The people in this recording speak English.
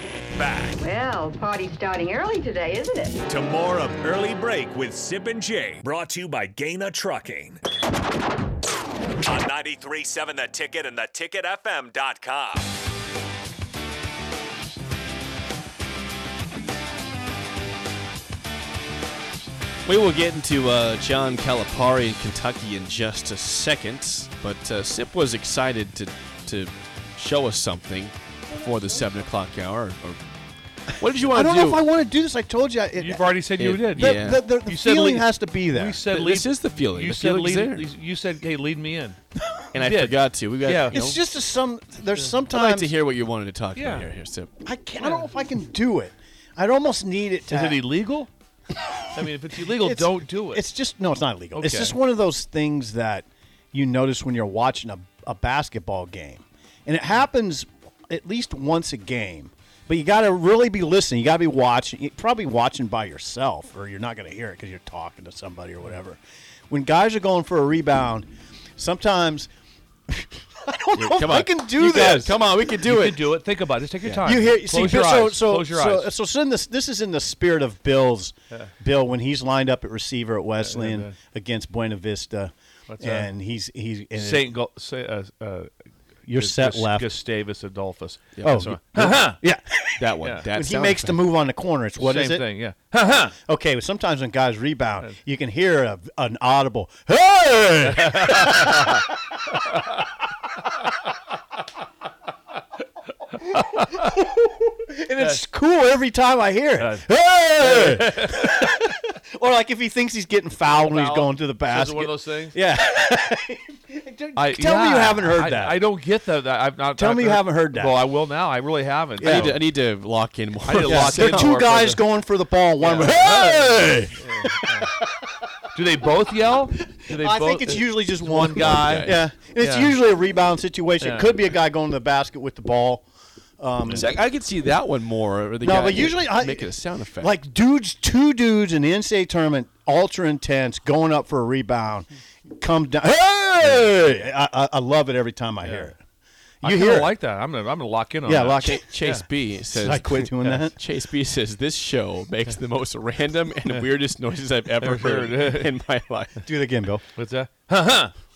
Back Well, party's starting early today, isn't it? to more of Early Break with Sip and Jay, brought to you by Gaina Trucking. On 93.7 The Ticket and theticketfm.com. We will get into uh, John Calipari in Kentucky in just a second, but uh, Sip was excited to to show us something before the seven o'clock hour. Or, or- what did you I want to don't do? know if I want to do this. I told you. I- It, You've already said you It- did. the, Yeah. the, the, the You said feeling leave- has to be there. You said Th- lead, this is the feeling. You The said feeling's lead, there. You said, "Hey, lead me in." and I did. forgot to. We got. Yeah. you know, it's just a, some. There's I'd sometimes like to hear what you wanted to talk Yeah. about here, here, Sip. I, can't, I don't know if I can do it. I'd almost need it to. Is it illegal? I mean, if it's illegal, It's- don't do it. It's just no. It's not illegal. It's Okay. just one of those things that you notice when you're watching a, a basketball game, and it happens at least once a game. But you got to really be listening. You got to be watching. You're probably watching by yourself, or you're not going to hear it because you're talking to somebody or whatever. When guys are going for a rebound, sometimes I don't know if Come on, I can do you this. guys, come on, we can do you it. could do it. Think about it. Just take your time. You hear? Close see, your so, eyes. So, Close your so, eyes. so, it's in this, this is in the spirit of Bill's, Bill, when he's lined up at receiver at Wesleyan against Buena Vista, That's right. and he's he's and Saint Gu- Sa- uh, uh, you're Gus- set Gus- left. Gustavus Adolphus. Yeah, oh, that's right. yeah. that one. Yeah. That When he sounds makes the bad. move on the corner, it's what Same is it? thing. Yeah. Okay, but sometimes when guys rebound, you can hear a, an audible "Hey!" and it's cool every time I hear it. Hey! or like if he thinks he's getting fouled when he's Foul. going to the So is it basket. one of those things. yeah. I- Tell me you yeah, haven't heard I- that. I don't get that. that I've not. Tell I've me you not- haven't heard that. Well, I will now. I really I haven't. No. need, to, I need to lock in more. need to lock There in are more two for guys the- going for the ball. One Yeah. with, hey! Do they both yell? Do they I both? think it's usually just one guy. guy. Yeah, And it's Yeah. usually a rebound situation. Yeah. It could be a guy going to the basket with the ball. Um, I, I could see that one more. Or the no, guy but usually I make it a sound effect. Like dudes, two dudes in the NCAA tournament, ultra intense, going up for a rebound, come down. Hey, I, I, I love it every time I hear it. I You kinda hear it. like that. I'm gonna. I'm gonna lock in on yeah, that. lock Cha- it. Chase B says, Should I quit doing that? Chase B says this show makes the most random and weirdest noises I've ever Ever heard heard. in my life. Do it again, Bill. What's that?